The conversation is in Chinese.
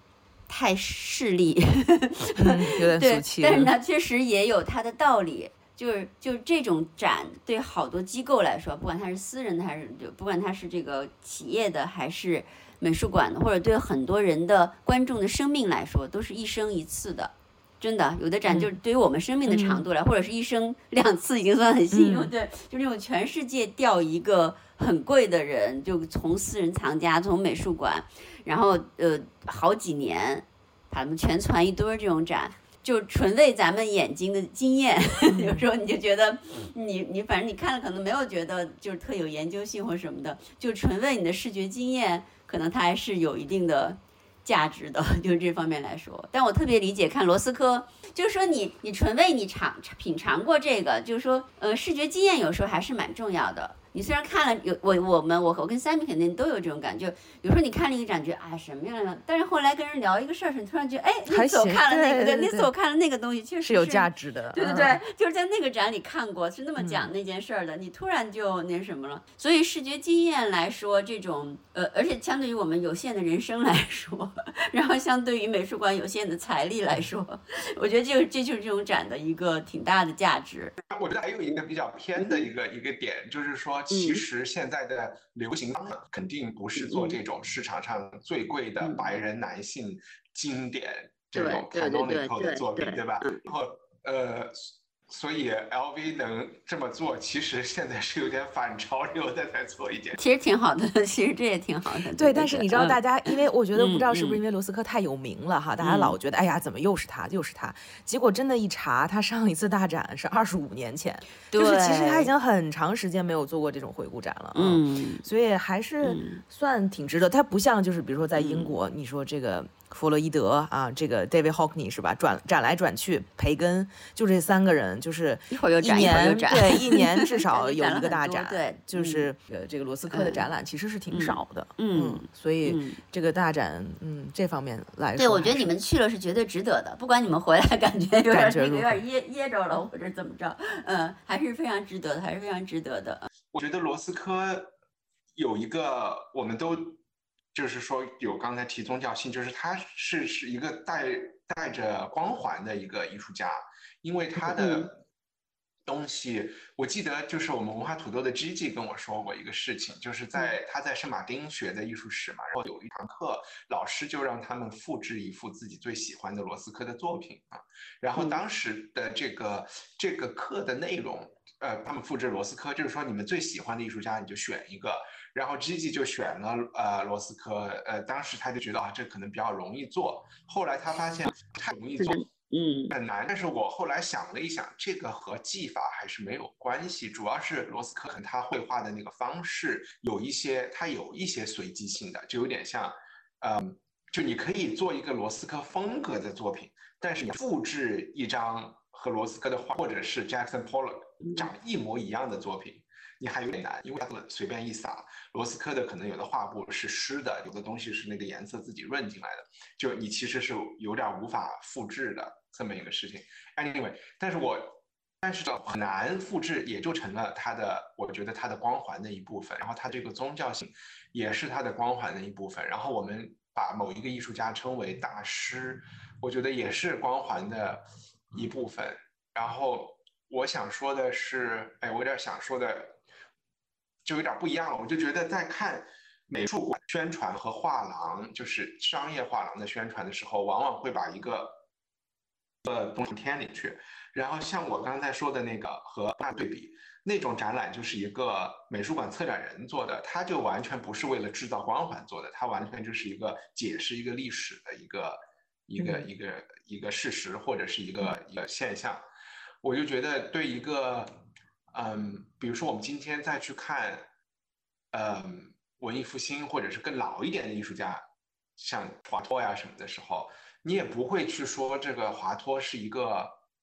太势利，有点 俗气，但是呢，确实也有它的道理。就是就是这种展，对好多机构来说，不管它是私人的还是就不管它是这个企业的还是美术馆的，或者对很多人的观众的生命来说，都是一生一次的。真的，有的展就是对于我们生命的长度来，或者是一生两次已经算很幸运。对，就那种全世界调一个很贵的人，就从私人藏家，从美术馆，然后呃好几年，把他们全攒一堆儿这种展。就纯为咱们眼睛的经验，有时候你就觉得，你你反正你看了可能没有觉得就是特有研究性或什么的，就纯为你的视觉经验，可能它还是有一定的价值的，就是这方面来说。但我特别理解看罗斯科，就是说你你纯为你尝品尝过这个，就是说呃视觉经验有时候还是蛮重要的。你虽然看了有我我们我我跟 Sammy 肯定都有这种感觉，有时候你看了一个展觉哎什么样的，但是后来跟人聊一个事儿时，你突然觉得哎那次我看了那个，对那次我看了那个东西确实是有价值的，对对对，就是在那个展里看过是那么讲那件事儿的，你突然就那什么了。所以视觉经验来说，这种呃，而且相对于我们有限的人生来说，然后相对于美术馆有限的财力来说，我觉得这这就是这种展的一个挺大的价值。我觉得还有一个比较偏的一个一个点，就是说。其实现在的流行方肯定不是做这种市场上最贵的白人男性经典这种卡通里头的作品，对吧？然后呃。所以 LV 能这么做，其实现在是有点反潮流的在做一点，其实挺好的，其实这也挺好的。对，但是你知道，大家因为我觉得不知道是不是因为罗斯科太有名了哈，大家老觉得哎呀，怎么又是他，又是他？结果真的一查，他上一次大展是二十五年前，就是其实他已经很长时间没有做过这种回顾展了。嗯，所以还是算挺值得。他不像就是比如说在英国，你说这个。弗洛伊德啊，这个 David Hockney 是吧？转转来转去，培根就这三个人，就是一会儿又展，一年对，一年至少 有一个大展。对，就是呃，这个罗斯科的展览其实是挺少的。嗯，所以这个大展，嗯，这方面来说，对我觉得你们去了是绝对值得的。不管你们回来 感觉有点有点噎噎着了，或者怎么着，嗯，还是非常值得的，还是非常值得的。我觉得罗斯科有一个我们都。就是说，有刚才提宗教性，就是他是是一个带带着光环的一个艺术家，因为他的东西，我记得就是我们文化土豆的 G G 跟我说过一个事情，就是在他在圣马丁学的艺术史嘛，然后有一堂课，老师就让他们复制一幅自己最喜欢的罗斯科的作品啊，然后当时的这个这个课的内容，呃，他们复制罗斯科，就是说你们最喜欢的艺术家，你就选一个。然后 Gigi 就选了呃罗斯科，呃当时他就觉得啊这可能比较容易做，后来他发现太容易做，嗯很难。但是我后来想了一想，这个和技法还是没有关系，主要是罗斯科可能他绘画的那个方式有一些，他有一些随机性的，就有点像，嗯，就你可以做一个罗斯科风格的作品，但是你复制一张和罗斯科的画，或者是 Jackson Pollock 长一模一样的作品。你还有点难，因为它随便一撒，罗斯科的可能有的画布是湿的，有的东西是那个颜色自己润进来的，就你其实是有点无法复制的这么一个事情。Anyway，但是我但是很难复制，也就成了它的，我觉得它的光环的一部分。然后它这个宗教性也是它的光环的一部分。然后我们把某一个艺术家称为大师，我觉得也是光环的一部分。然后我想说的是，哎，我有点想说的。就有点不一样了，我就觉得在看美术馆宣传和画廊，就是商业画廊的宣传的时候，往往会把一个呃东西添里去。然后像我刚才说的那个和大对比，那种展览就是一个美术馆策展人做的，他就完全不是为了制造光环做的，他完全就是一个解释一个历史的一个一个一个一个事实或者是一个一个现象。我就觉得对一个。嗯，比如说我们今天再去看，嗯，文艺复兴或者是更老一点的艺术家，像华托呀什么的时候，你也不会去说这个华托是一个，